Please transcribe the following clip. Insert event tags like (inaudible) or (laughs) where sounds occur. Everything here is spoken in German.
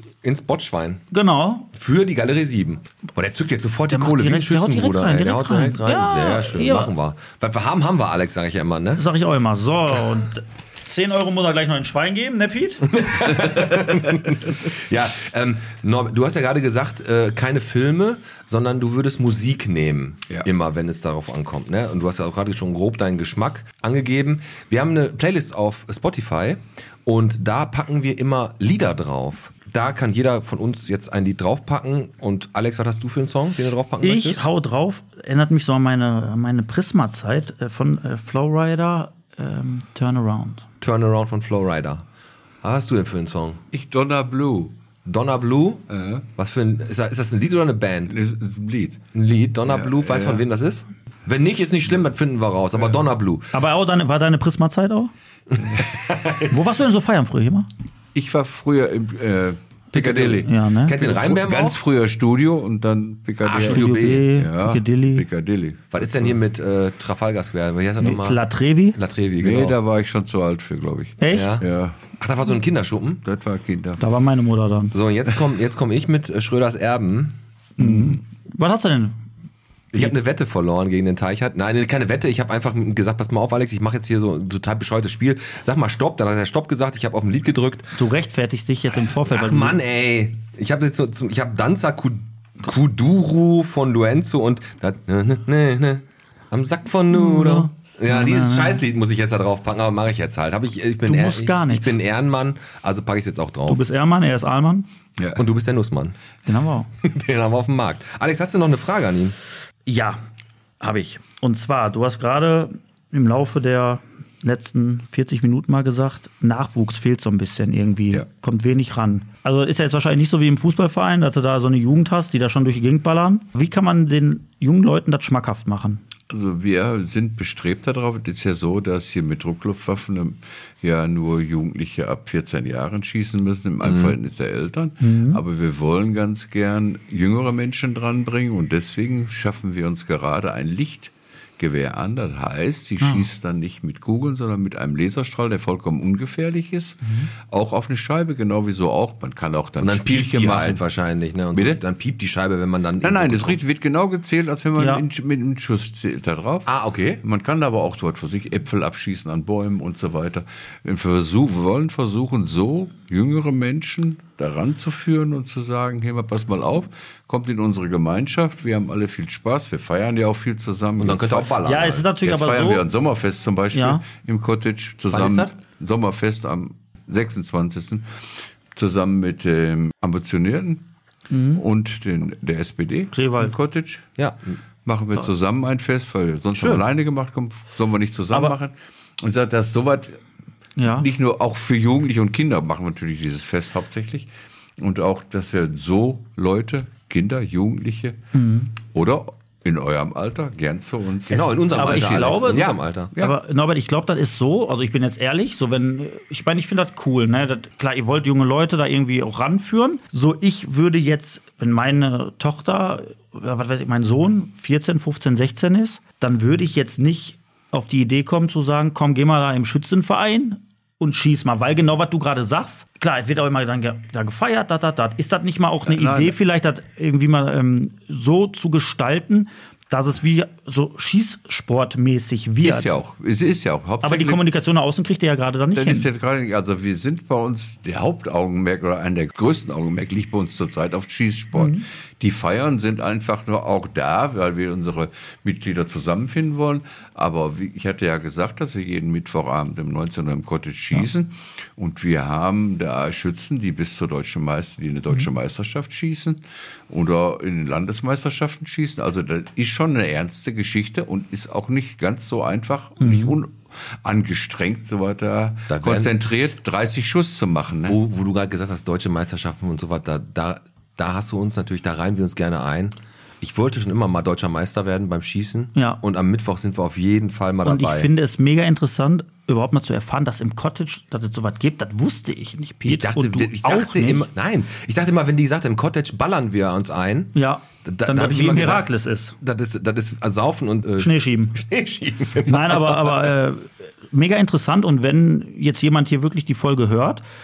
Ins Botschwein. Genau. Für die Galerie 7. Und der zückt jetzt sofort die Kohle. wie ein direkt- der haut direkt Schützenbruder, rein, ey. Der haut direkt direkt rein. rein. Ja, Sehr schön. ja. Machen wir. Was wir haben, haben wir, Alex, sage ich ja immer, ne? Sag ich auch immer. So, und 10 Euro muss er gleich noch in Schwein geben, (laughs) ne, Piet? Ja, ähm, Norbert, du hast ja gerade gesagt, äh, keine Filme, sondern du würdest Musik nehmen, immer wenn es darauf ankommt. Ne? Und du hast ja auch gerade schon grob deinen Geschmack angegeben. Wir haben eine Playlist auf Spotify und da packen wir immer Lieder drauf. Da kann jeder von uns jetzt ein Lied draufpacken. Und Alex, was hast du für einen Song, den du draufpacken möchtest? Ich hau drauf, erinnert mich so an meine, meine Prisma-Zeit äh, von äh, Flowrider ähm, Turnaround. Turnaround von Flowrider. Was hast du denn für einen Song? Ich Donna Blue. Donna Blue? Was für ein, ist, das, ist das ein Lied oder eine Band? ein Lied. Ein Lied. Donna Ja, Blue, weißt du, ja. von wem das ist? Wenn nicht, ist nicht schlimm, das finden wir raus. Aber Donna Blue. Aber auch deine, war deine (laughs) Prisma-Zeit auch? Wo warst du denn so feiern früher immer? Ich war früher im äh, Piccadilly. Ja, ne? Kennst du den Rheinberg Ganz auch? früher Studio und dann Piccadilly. Ah, Studio B, Ja, Piccadilly. Piccadilly. Was ist denn hier mit äh, Trafalgar Square? Wie heißt das Nee, nochmal? La Trevi? La Trevi, Nee, genau. da war ich schon zu alt für, glaube ich. Echt? Ja. Ja. Ach, da war so ein Kinderschuppen? Das war Kinder. Da war meine Mutter dann. So, und jetzt komme jetzt komm ich mit äh, Schröders Erben. Was hast du denn? Ich habe eine Wette verloren gegen den Teichert. Nein, keine Wette. Ich habe einfach gesagt, pass mal auf, Alex, ich mache jetzt hier so ein total bescheuertes Spiel. Sag mal Stopp. Dann hat er Stopp gesagt. Ich habe auf ein Lied gedrückt. Du rechtfertigst dich jetzt im Vorfeld. Ach weil du- Mann, ey. Ich habe jetzt so zum, ich habe Danza Ku- Kuduro von Luenzo und da, ne, ne, ne, ne, am Sack von Nudo. Ja, dieses Scheißlied muss ich jetzt da drauf packen, aber mache ich jetzt halt. Hab ich, ich bin Du Ehr- musst gar ich, ich nichts. bin Ehrenmann, also packe ich es jetzt auch drauf. Du bist Ehrmann, er ist Ahlmann. Und du bist der Nussmann. (laughs) Den haben wir auch. Den haben wir auf dem Markt. Alex, hast du noch eine Frage an ihn? Ja, habe ich. Und zwar, du hast gerade im Laufe der letzten 40 Minuten mal gesagt, Nachwuchs fehlt so ein bisschen irgendwie, kommt wenig ran. Also ist ja jetzt wahrscheinlich nicht so wie im Fußballverein, dass du da so eine Jugend hast, die da schon durch die Gegend ballern. Wie kann man den jungen Leuten das schmackhaft machen? Also wir sind bestrebt darauf. Es ist ja so, dass hier mit Druckluftwaffen ähm, ja nur Jugendliche ab 14 Jahren schießen müssen, Mhm. im Einverhältnis der Eltern. Mhm. Aber wir wollen ganz gern jüngere Menschen dranbringen und deswegen schaffen wir uns gerade ein Lichtgewehr an. Das heißt, sie Ah. schießt dann nicht mit Kugeln, sondern mit einem Laserstrahl, der vollkommen ungefährlich ist. Auch auf eine Scheibe, genau wie so auch. Man kann auch dann, Mhm. Und dann piept Spielchen die machen. halt wahrscheinlich, ne? Und Bitte? So, dann piept die Scheibe, wenn man dann. Nein, nein, das Ried wird genau gezählt, als wenn man Ja. in- mit einem Schuss zählt da drauf. Ah, okay. Man kann aber auch dort für sich Äpfel abschießen an Bäumen und so weiter. Wir versuch- wir wollen versuchen, so jüngere Menschen daran zu führen und zu sagen, hey, mal, pass mal auf, kommt in unsere Gemeinschaft, wir haben alle viel Spaß, wir feiern ja auch viel zusammen. Und dann Jetzt könnt ihr auch feiern- ballern. Ja, es ist natürlich halt. Jetzt aber feiern so- wir ein Sommerfest zum Beispiel Ja. im Cottage zusammen. Wann ist Sommerfest am 26. zusammen mit dem Ambitionierten Mhm. und den, der SPD im Cottage. Ja. Machen wir zusammen ein Fest, weil wir sonst Schön. haben wir alleine gemacht, komm, sollen wir nicht zusammen Aber- machen. Und sagt, das ist soweit Ja. nicht nur auch für Jugendliche und Kinder machen wir natürlich dieses Fest hauptsächlich. Und auch, dass wir so Leute, Kinder, Jugendliche Mhm. oder in eurem Alter gern zu uns. Genau, aber Ich glaube, ja. Ja. Aber Norbert, ich glaube, das ist so. Also ich bin jetzt ehrlich, so wenn ich meine, ich finde das cool. Ne? Das, klar, ihr wollt junge Leute da irgendwie auch ranführen. So ich würde jetzt, wenn meine Tochter, oder was weiß ich, mein Sohn 14, 15, 16 ist, dann würde ich jetzt nicht auf die Idee kommen zu sagen, komm, geh mal da im Schützenverein und schieß mal, weil genau was du gerade sagst, klar, es wird auch immer dann ge da gefeiert, dat, dat, dat. Ist das nicht mal auch eine Nein. Idee, vielleicht das irgendwie mal ähm, so zu gestalten, dass es wie so schießsportmäßig wird. Ist ja auch. Es ist ja auch. Aber die Hauptsächlich- Kommunikation nach außen kriegt ihr ja gerade dann nicht Dann hin. ist ja gerade, nicht- also wir sind bei uns, der Hauptaugenmerk oder einer der größten Augenmerk liegt bei uns zurzeit auf Schießsport. Mhm. Die Feiern sind einfach nur auch da, weil wir unsere Mitglieder zusammenfinden wollen. Aber wie, ich hatte ja gesagt, dass wir jeden Mittwochabend um 19 Uhr im Cottage schießen. Und wir haben da Schützen, die bis zur deutschen Meister, die in die Mhm. deutsche Meisterschaft schießen oder in den Landesmeisterschaften schießen. Also das ist schon eine ernste Geschichte und ist auch nicht ganz so einfach und Mhm. nicht un angestrengt, so weiter, konzentriert, 30 Schuss zu machen. ne? Wo, wo du gerade gesagt hast, deutsche Meisterschaften und so weiter, da, da hast du uns natürlich, da reihen wir uns gerne ein. Ich wollte schon immer mal deutscher Meister werden beim Schießen. Ja. Und am Mittwoch sind wir auf jeden Fall mal Und ich dabei. finde es mega interessant, überhaupt mal zu erfahren, dass im Cottage, dass es sowas gibt, das wusste ich nicht, Pete. ich dachte, und du ich dachte auch nicht. immer, nein, ich dachte immer, wenn die gesagt haben, im Cottage ballern wir uns ein. Ja, dann hab wird wie im immer gedacht, Herakles ist. Das ist, das ist also Saufen und äh, (laughs) Schneeschieben. Schneeschieben. Nein, aber, aber äh, mega interessant. Und wenn jetzt jemand hier wirklich die Folge hört